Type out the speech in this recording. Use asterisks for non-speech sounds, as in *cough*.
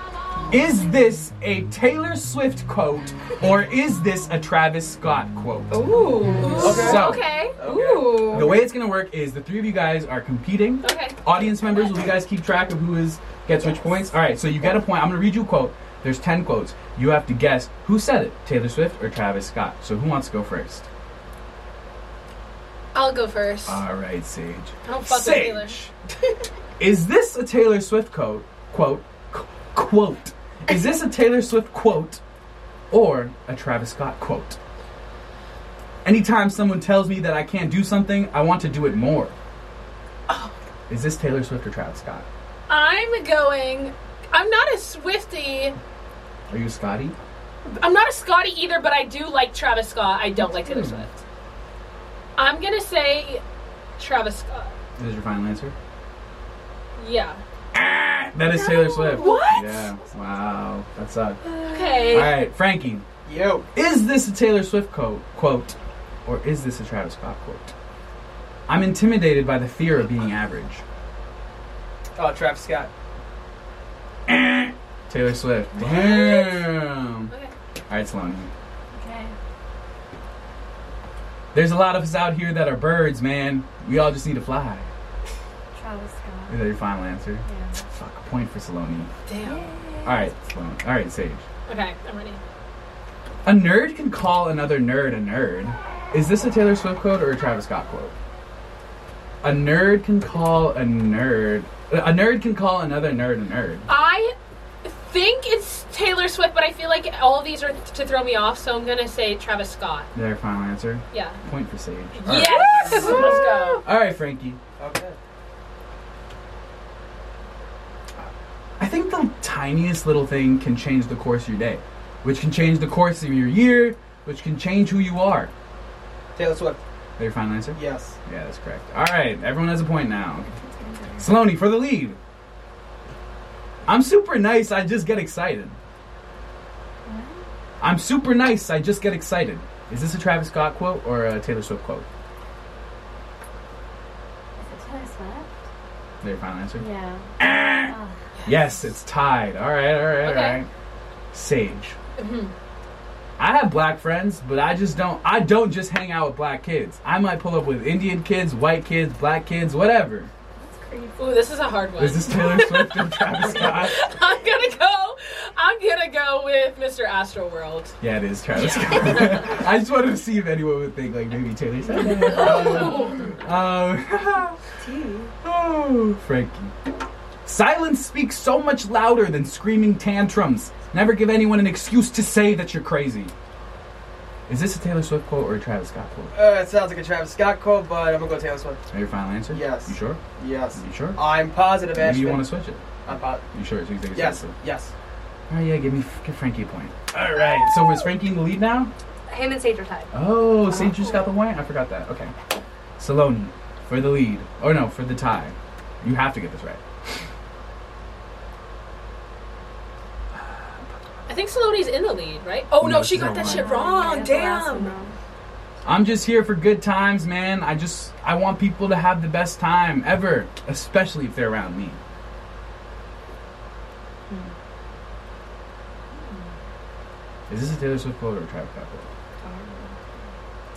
Is this a Taylor Swift quote or is this a Travis Scott quote? Ooh. Okay. So- okay. Okay. Ooh. The way it's gonna work is the three of you guys are competing. Okay. Audience members, will you guys keep track of who is Gets which points? All right, so you get a point. I'm going to read you a quote. There's 10 quotes. You have to guess who said it Taylor Swift or Travis Scott. So who wants to go first? I'll go first. All right, Sage. I don't fuck with Taylor. uh, Sage. *laughs* Is this a Taylor Swift quote? Quote. qu- Quote. Is this a Taylor Swift quote or a Travis Scott quote? Anytime someone tells me that I can't do something, I want to do it more. Oh. Is this Taylor Swift or Travis Scott? I'm going. I'm not a Swifty. Are you Scotty? I'm not a Scotty either, but I do like Travis Scott. I don't like Taylor Swift. I'm gonna say Travis Scott. Is this your final answer? Yeah. That is Taylor Swift. What? Uh, Yeah. Wow. That sucked. Okay. All right, Frankie. Yo. Is this a Taylor Swift quote, quote or is this a Travis Scott quote? I'm intimidated by the fear of being average. Oh, Travis Scott. Taylor Swift. Damn. Okay. All right, Sloan. Okay. There's a lot of us out here that are birds, man. We all just need to fly. Travis Scott. Is that your final answer? Yeah. Fuck, a point for Saloni. Damn. All right, Sloan. All right, Sage. Okay, I'm ready. A nerd can call another nerd a nerd. Is this a Taylor Swift quote or a Travis Scott quote? A nerd can call a nerd. A nerd can call another nerd a nerd. I think it's Taylor Swift, but I feel like all of these are to throw me off, so I'm gonna say Travis Scott. Their final answer. Yeah. Point for Sage. Yes. Let's go. All right, Frankie. Okay. I think the tiniest little thing can change the course of your day, which can change the course of your year, which can change who you are. Taylor Swift. Is that your final answer? Yes. Yeah, that's correct. All right, everyone has a point now. Saloni for the lead. I'm super nice. I just get excited. I'm super nice. I just get excited. Is this a Travis Scott quote or a Taylor Swift quote? Is it Taylor Swift? Is that your final answer? Yeah. Yes, it's tied. All right, all right, all Okay. right. Sage. I have black friends, but I just don't. I don't just hang out with black kids. I might pull up with Indian kids, white kids, black kids, whatever. Ooh, this is a hard one. Is this Taylor Swift or Travis Scott? *laughs* I'm gonna go. I'm gonna go with Mr. Astroworld. Yeah, it is Travis Scott. *laughs* I just wanted to see if anyone would think like maybe Taylor Swift. *laughs* um, oh, Frankie. Silence speaks so much louder than screaming tantrums. Never give anyone an excuse to say that you're crazy. Is this a Taylor Swift quote or a Travis Scott quote? Uh, it sounds like a Travis Scott quote, but I'm gonna go Taylor Swift. Is that your final answer? Yes. You sure? Yes. You sure? I'm positive, Maybe Ashton. you want to switch it. I'm po- You sure? So you think it's Yes. Taylor Swift? Yes. Oh yeah, give me give Frankie a point. All right. So is Frankie in the lead now? Him and Sage are tied. Oh, St. just got the wine? I forgot that. Okay. Saloni for the lead. Or no, for the tie. You have to get this right. I think Saloni's in the lead, right? Oh no, No, she she's got not that mine. shit wrong. Um, Damn. I'm just here for good times, man. I just I want people to have the best time ever, especially if they're around me. Hmm. Is this a Taylor Swift quote or a Travis Scott quote?